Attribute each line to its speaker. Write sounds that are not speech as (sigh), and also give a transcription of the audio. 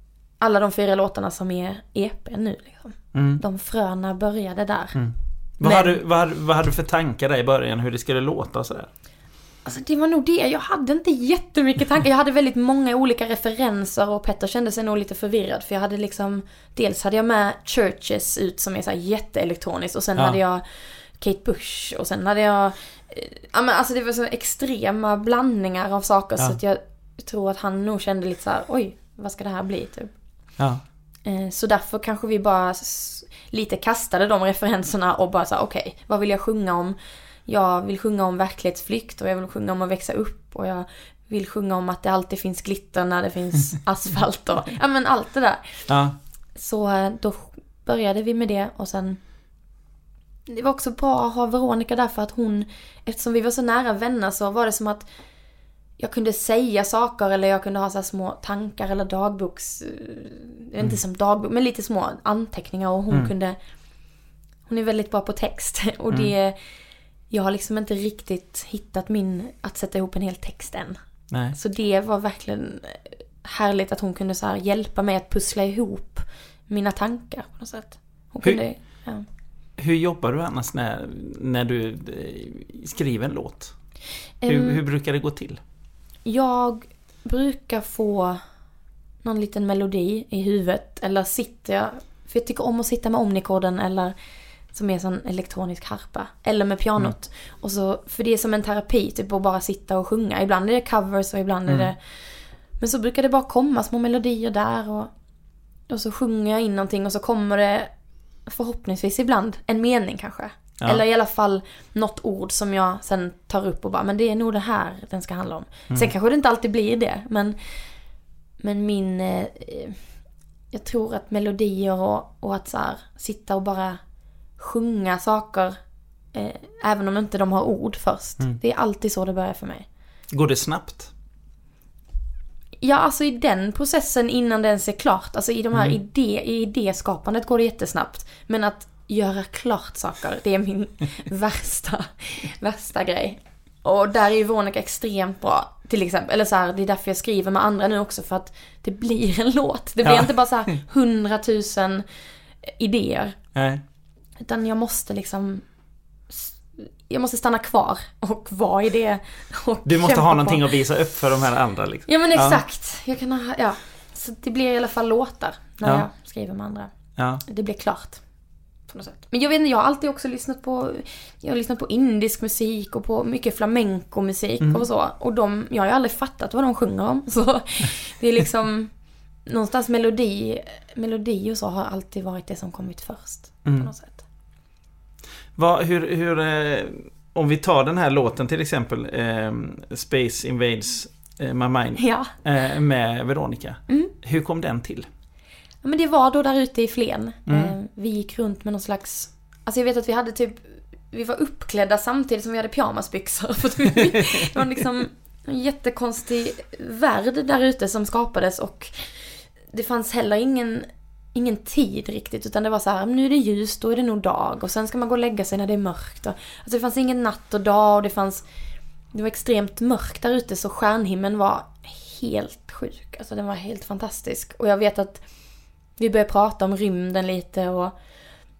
Speaker 1: alla de fyra låtarna som är EP nu. Liksom.
Speaker 2: Mm.
Speaker 1: De fröna började där.
Speaker 2: Vad,
Speaker 1: Men-
Speaker 2: hade, vad, hade, vad hade du för tankar där i början? Hur det skulle låta och sådär?
Speaker 1: Alltså det var nog det. Jag hade inte jättemycket tankar. Jag hade väldigt många olika referenser och Petter kände sig nog lite förvirrad. För jag hade liksom, dels hade jag med Churches ut som är så här jätteelektroniskt och sen
Speaker 2: Ja.
Speaker 1: hade jag Kate Bush och sen hade jag, eh, ja men alltså det var så extrema blandningar av saker
Speaker 2: Ja.
Speaker 1: så att jag tror att han nog kände lite så här: oj, vad ska det här bli typ.
Speaker 2: Ja.
Speaker 1: Eh, Så därför kanske vi bara lite kastade de referenserna och bara sa okej, vad vill jag sjunga om? Jag vill sjunga om verklighetsflykt och jag vill sjunga om att växa upp och jag vill sjunga om att det alltid finns glitter när det finns (laughs) asfalt och ja men allt det där.
Speaker 2: Ja.
Speaker 1: Så eh, då började vi med det och sen det var också bra att ha Veronica där för att hon, eftersom vi var så nära vänner så var det som att jag kunde säga saker eller jag kunde ha så små tankar eller dagboks, eh, inte som dagbok, men lite små anteckningar och hon kunde, hon är väldigt bra på text (laughs) och det, jag har liksom inte riktigt hittat min, att sätta ihop en hel text än.
Speaker 2: Nej.
Speaker 1: Så det var verkligen härligt att hon kunde så hjälpa mig att pussla ihop mina tankar på något sätt. Hon
Speaker 2: Hur-
Speaker 1: kunde, ja.
Speaker 2: Hur jobbar du annars när, när du eh, skriver en låt? Hur,
Speaker 1: Ehm,
Speaker 2: hur brukar det gå till?
Speaker 1: Jag brukar få någon liten melodi i huvudet eller sitter jag, för jag tycker om att sitta med omnikoden eller som är sån elektronisk harpa. Eller med pianot. Och så, för det är som en terapi, typ att bara sitta och sjunga. Ibland är det covers och ibland är det... Men så brukar det bara komma små melodier där och, och så sjunger jag in någonting och så kommer det förhoppningsvis ibland en mening kanske.
Speaker 2: Ja.
Speaker 1: Eller i alla fall något ord som jag sen tar upp och bara, men det är nog det här den ska handla om. Sen kanske det inte alltid blir det, men, men min... Eh, jag tror att melodier och, och att så här, sitta och bara sjunga saker, eh, även om inte de har ord först. Det är alltid så det börjar för mig.
Speaker 2: Går det snabbt?
Speaker 1: Ja, alltså i den processen innan den är klart, alltså i de här idé, i idéskapandet går det jättesnabbt. Men att göra klart saker, det är min (laughs) värsta, värsta grej. Och där är ju Veronica extremt bra, till exempel. Eller så här, det är därför jag skriver med andra nu också, för att det blir en låt. Det blir
Speaker 2: Ja.
Speaker 1: inte bara så här (laughs) hundratusen idéer.
Speaker 2: Nej.
Speaker 1: Utan jag måste liksom... Jag måste stanna kvar och vara i det. Och
Speaker 2: Du måste ha
Speaker 1: på.
Speaker 2: någonting att visa upp för de här andra liksom.
Speaker 1: Ja men exakt. Jag kan ha, ja. Så det blir i alla fall låtar när
Speaker 2: Ja.
Speaker 1: jag skriver med andra.
Speaker 2: Ja.
Speaker 1: Det blir klart. På något sätt. Men jag vet inte, jag har alltid också lyssnat på, jag har lyssnat på indisk musik och på mycket flamenco-musik och så. Och de, jag har ju aldrig fattat vad de sjunger om. (laughs) Så det är liksom, någonstans melodi, melodi och så har alltid varit det som kommit först. På något sätt.
Speaker 2: Vad, hur, hur, eh, om vi tar den här låten till exempel, eh, Space Invades eh, My Mind,
Speaker 1: Ja.
Speaker 2: eh, med Veronica.
Speaker 1: Mm.
Speaker 2: Hur kom den till?
Speaker 1: Ja, men det var då där ute i Flen.
Speaker 2: Mm.
Speaker 1: Eh, vi gick runt med någon slags... Alltså jag vet att vi hade typ... Vi var uppklädda samtidigt som vi hade pyjamasbyxor. (laughs) För att vi, det var liksom en jättekonstig värld där ute som skapades och det fanns heller ingen, ingen tid riktigt utan det var så här, nu är det ljust, då är det nog dag och sen ska man gå och lägga sig när det är mörkt. Och, alltså det fanns ingen natt och dag och det fanns... Det var extremt mörkt där ute så stjärnhimlen var helt sjuk. Alltså den var helt fantastisk. Och jag vet att vi började prata om rymden lite och